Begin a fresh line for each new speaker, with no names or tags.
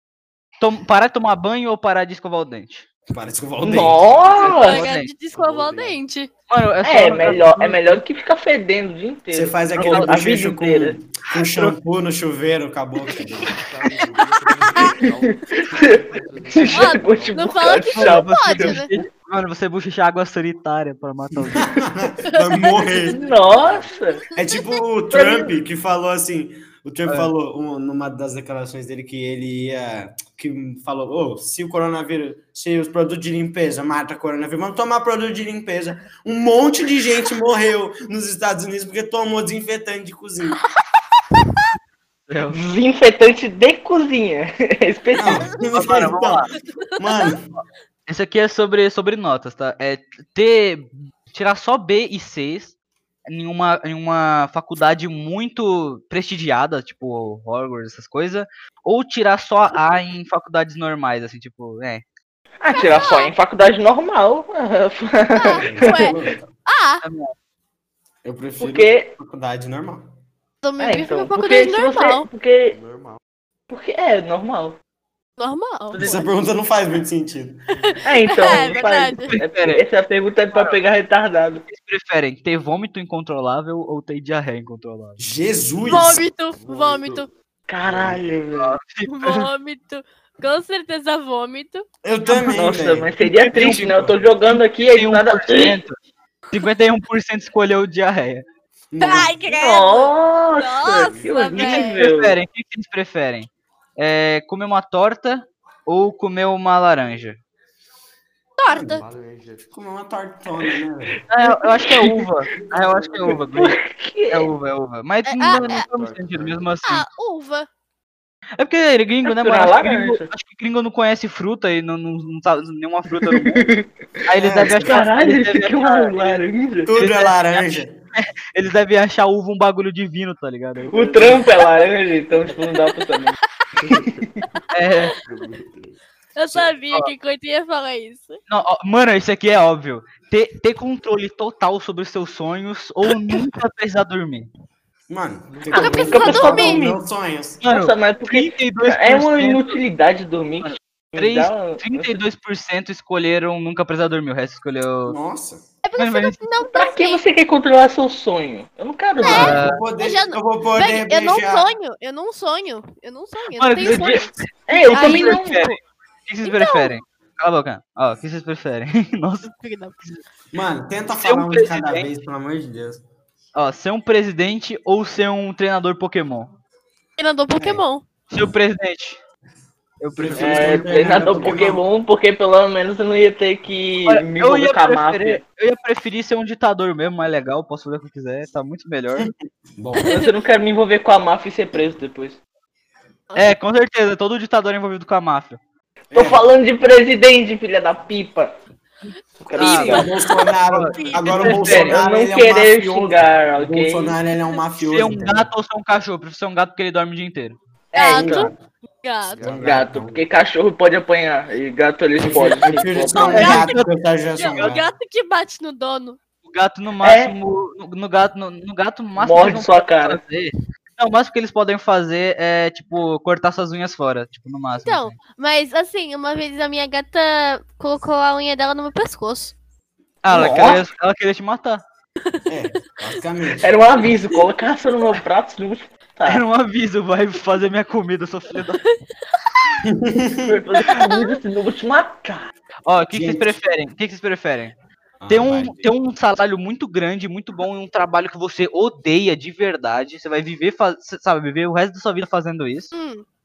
Tom- parar de tomar banho ou parar de escovar o dente?
Para de escovar o dente.
Nossa!
Pagar de descovar o dente.
Mano, é só...
É, melhor, é melhor do que ficar fedendo o dia inteiro.
Você faz
A-
aquele
a vida
bochecho com,
inteira.
com shampoo no chuveiro, acabou.
tá um
Você chegou de
Ah, não
boca
fala que
de
não
chapa.
pode, né?
Mano, você bochecha água sanitária pra matar o dente.
Vai morrer.
Nossa!
É tipo o Trump que falou assim. O Trump
É.
falou um- numa das declarações dele que ele ia. Que falou: "Ô, se o coronavírus, se os produtos de limpeza mata coronavírus, vamos tomar produto de limpeza. Um monte de gente morreu nos Estados Unidos porque tomou desinfetante de cozinha.
Desinfetante de cozinha. Especial.
Não,
Agora, vamos lá.
então, mano,
Esse aqui é sobre, sobre notas, tá? É ter. Tirar só B e Cs em uma, em uma faculdade muito prestigiada, tipo Hogwarts, essas coisas, ou tirar só A em faculdades normais, assim, tipo, é.
Ah, tirar só em faculdade normal.
Ah, ué. Ah,
eu prefiro
Porque.
faculdade normal.
também
É,
prefiro
então.
um pouco de
Porque se
normal.
você. Porque.
normal.
Porque é normal.
Normal.
Essa pergunta não faz muito sentido.
É, então.
É,
não faz-
verdade.
é porque Essa pergunta é pra pegar retardado.
Vocês preferem ter vômito incontrolável ou ter diarreia incontrolável?
Jesus!
Vômito, vômito,
Caralho, velho.
vômito. Com certeza vômito.
Eu também,
Nossa,
velho.
mas seria triste, né? Eu tô jogando aqui aí do nada.
51%, 51% escolheu diarreia.
Nossa.
Ai, credo.
Nossa, que
Nossa,
O que vocês
horrível.
preferem? O que vocês preferem? É, comer uma torta ou comer uma laranja?
Torta.
Laranja.
Comer é uma tortona, né, velho?
Ah, eu- eu acho que é uva. Ah, eu acho que é uva, Bruno.
Que-
É uva, é uva. Mas
É,
não,
ah,
não
é.
faz muito sentido mesmo assim.
Ah, uva.
é porque ele é gringo, né,
Natural
mano? Acho que gringo,
laranja.
acho que gringo não conhece fruta e não, não, não sabe nenhuma fruta no mundo. Aí eles
É,
devem achar.
Caralho,
eles
isso
devem
aqui é uma
achar,
laranja.
Tudo é laranja.
eles devem achar uva um bagulho divino, tá ligado?
O trampo é laranja, então tipo, não dá pra também.
É,
Eu sabia que Coito ia falar isso.
não, ó, mano, isso aqui é óbvio. Ter, ter controle total sobre os seus sonhos ou nunca precisar dormir.
Mano, tem
Agora
como
precisa
eu falar
Ah, dormir.
dos meus sonhos.
Mano,
Nossa, mas porque
32%,
é uma inutilidade dormir. que me
Três-
dá- um-
32% escolheram nunca precisar dormir, o resto escolheu.
Nossa.
É porque
Mas-
você não, tá não
Pra que
dorme.
você quer controlar seu sonho? Eu não quero dormir.
Ah,
Eu vou poder,
É, eu já-
eu vou poder
Velho, eu não
beijar.
sonho, eu não sonho, eu não sonho, eu
Olha,
não tenho
eu
sonho.
É, eu
Aí
também não.
prefere. o que vocês preferem? Cala a boca. Ó, o que vocês preferem? Nossa,
Filho da puta.
Mano, tenta
Ser um
falar um de cada
presidente.
vez, pelo amor de Deus.
ó, ser um presidente ou ser um treinador Pokémon?
Treinador Pokémon.
Ser o presidente. Eu prefiro. um
É, treinador Pokémon, porque pelo menos eu não ia ter que
Olha,
me
eu, ia
envolver com a máfia.
preferir, eu ia preferir ser um ditador mesmo, mais legal, posso fazer o que eu quiser, tá muito melhor.
Bom,
Mas eu não quero me envolver com a máfia e ser preso depois.
É, com certeza, todo ditador é envolvido com a máfia.
Tô
É.
falando de presidente, filha da pipa. Eu quero
Ah,
sim,
xingar.
é o Bolsonaro. Agora o
Sério, eu
Bolsonaro
não
ele é um
querer
mafioso.
xingar,
O
ok?
Bolsonaro ele é um mafioso.
Ser um
entendeu?
gato ou ser um cachorro? Prefiro ser um gato porque ele dorme o dia inteiro.
É,
Gato.
então,
Gato.
gato, porque cachorro pode apanhar e gato eles podem.
Eu prefiro ser um
Não,
gato que eu quero já ser um
É o
gato.
gato que bate no dono.
O gato no máximo. No, no gato, no, no gato no máximo.
Morde
eles
sua cara.
Fazer. Não, o máximo que eles podem fazer é, tipo, cortar suas unhas fora. Tipo, no máximo.
Então,
assim.
mas assim, uma vez a minha gata colocou a unha dela no meu pescoço.
Ah, ela
Nossa.
queria, ela queria te matar.
É, basicamente.
Era um aviso, colocasse no meu prato, senão eu vou te
Tá.
matar.
Era um aviso, vai fazer minha comida, sua filha da.
Eu vou fazer comida, senão eu vou te matar.
Ó, o que, que vocês
Gente.
preferem? O que, que vocês preferem? Ter
Ah,
um,
vai,
ter um salário muito grande, muito bom, e um trabalho que você odeia de verdade. Você vai viver, fa- sabe, viver o resto da sua vida fazendo isso.
Hum,